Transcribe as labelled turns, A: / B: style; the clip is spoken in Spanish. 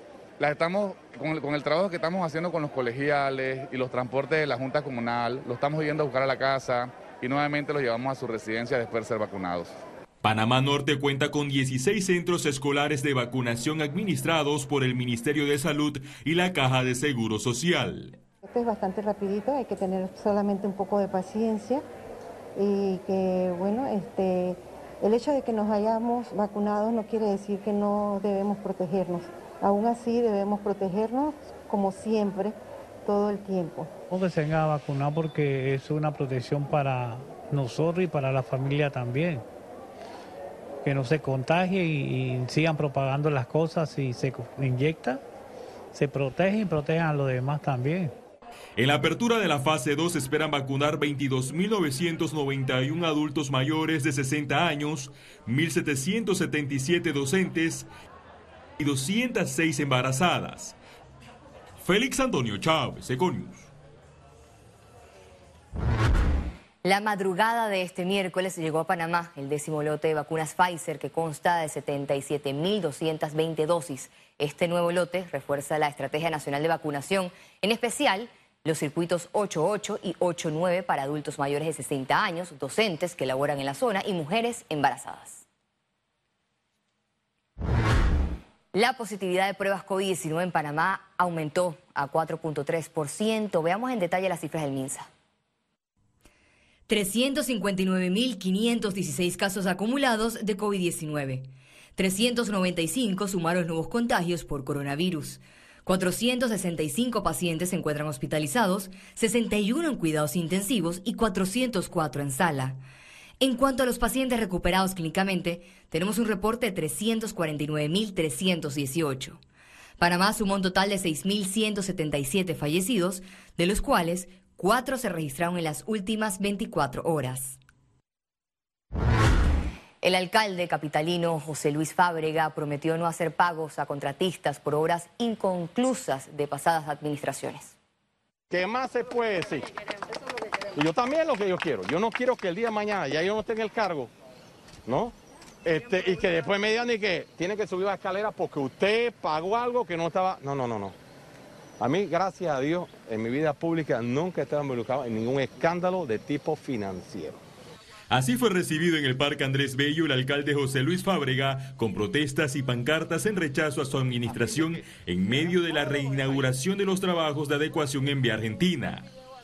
A: las estamos, con el, trabajo que estamos haciendo con los colegiales y los transportes de la Junta Comunal, lo estamos yendo a buscar a la casa y nuevamente los llevamos a su residencia después de ser vacunados.
B: Panamá Norte cuenta con 16 centros escolares de vacunación administrados por el Ministerio de Salud y la Caja de Seguro Social.
C: Esto es bastante rapidito, hay que tener solamente un poco de paciencia y que, bueno, este, el hecho de que nos hayamos vacunado no quiere decir que no debemos protegernos. Aún así debemos protegernos como siempre, todo el tiempo.
D: Que se venga a vacunar porque es una protección para nosotros y para la familia también. Que no se contagie y, sigan propagando las cosas y se inyecta, se protegen y protejan a los demás también.
B: En la apertura de la fase 2 esperan vacunar 22.991 adultos mayores de 60 años, 1.777 docentes y 206 embarazadas. Félix Antonio Chávez, Econius.
E: La madrugada de este miércoles llegó a Panamá el décimo lote de vacunas Pfizer que consta de 77.220 dosis. Este nuevo lote refuerza la Estrategia Nacional de Vacunación, en especial los circuitos 8.8 y 8.9 para adultos mayores de 60 años, docentes que laboran en la zona y mujeres embarazadas. La positividad de pruebas COVID-19 en Panamá aumentó a 4.3%. Veamos en detalle las cifras del MINSA. 359.516 casos acumulados de COVID-19. 395 sumaron nuevos contagios por coronavirus. 465 pacientes se encuentran hospitalizados, 61 en cuidados intensivos y 404 en sala. En cuanto a los pacientes recuperados clínicamente, tenemos un reporte de 349.318. Panamá sumó un total de 6.177 fallecidos, de los cuales 4 se registraron en las últimas 24 horas. El alcalde capitalino José Luis Fábrega prometió no hacer pagos a contratistas por obras inconclusas de pasadas administraciones.
F: ¿Qué más se puede decir? Y yo también lo que yo quiero. Yo no quiero que el día de mañana ya yo no tenga el cargo, ¿no? Este, y que después me digan ni que tiene que subir la escalera porque usted pagó algo que no estaba. No, no, no, no. A mí, gracias a Dios, en mi vida pública nunca he estado involucrado en ningún escándalo de tipo financiero.
B: Así fue recibido en el Parque Andrés Bello el alcalde José Luis Fábrega con protestas y pancartas en rechazo a su administración en medio de la reinauguración de los trabajos de adecuación en Vía Argentina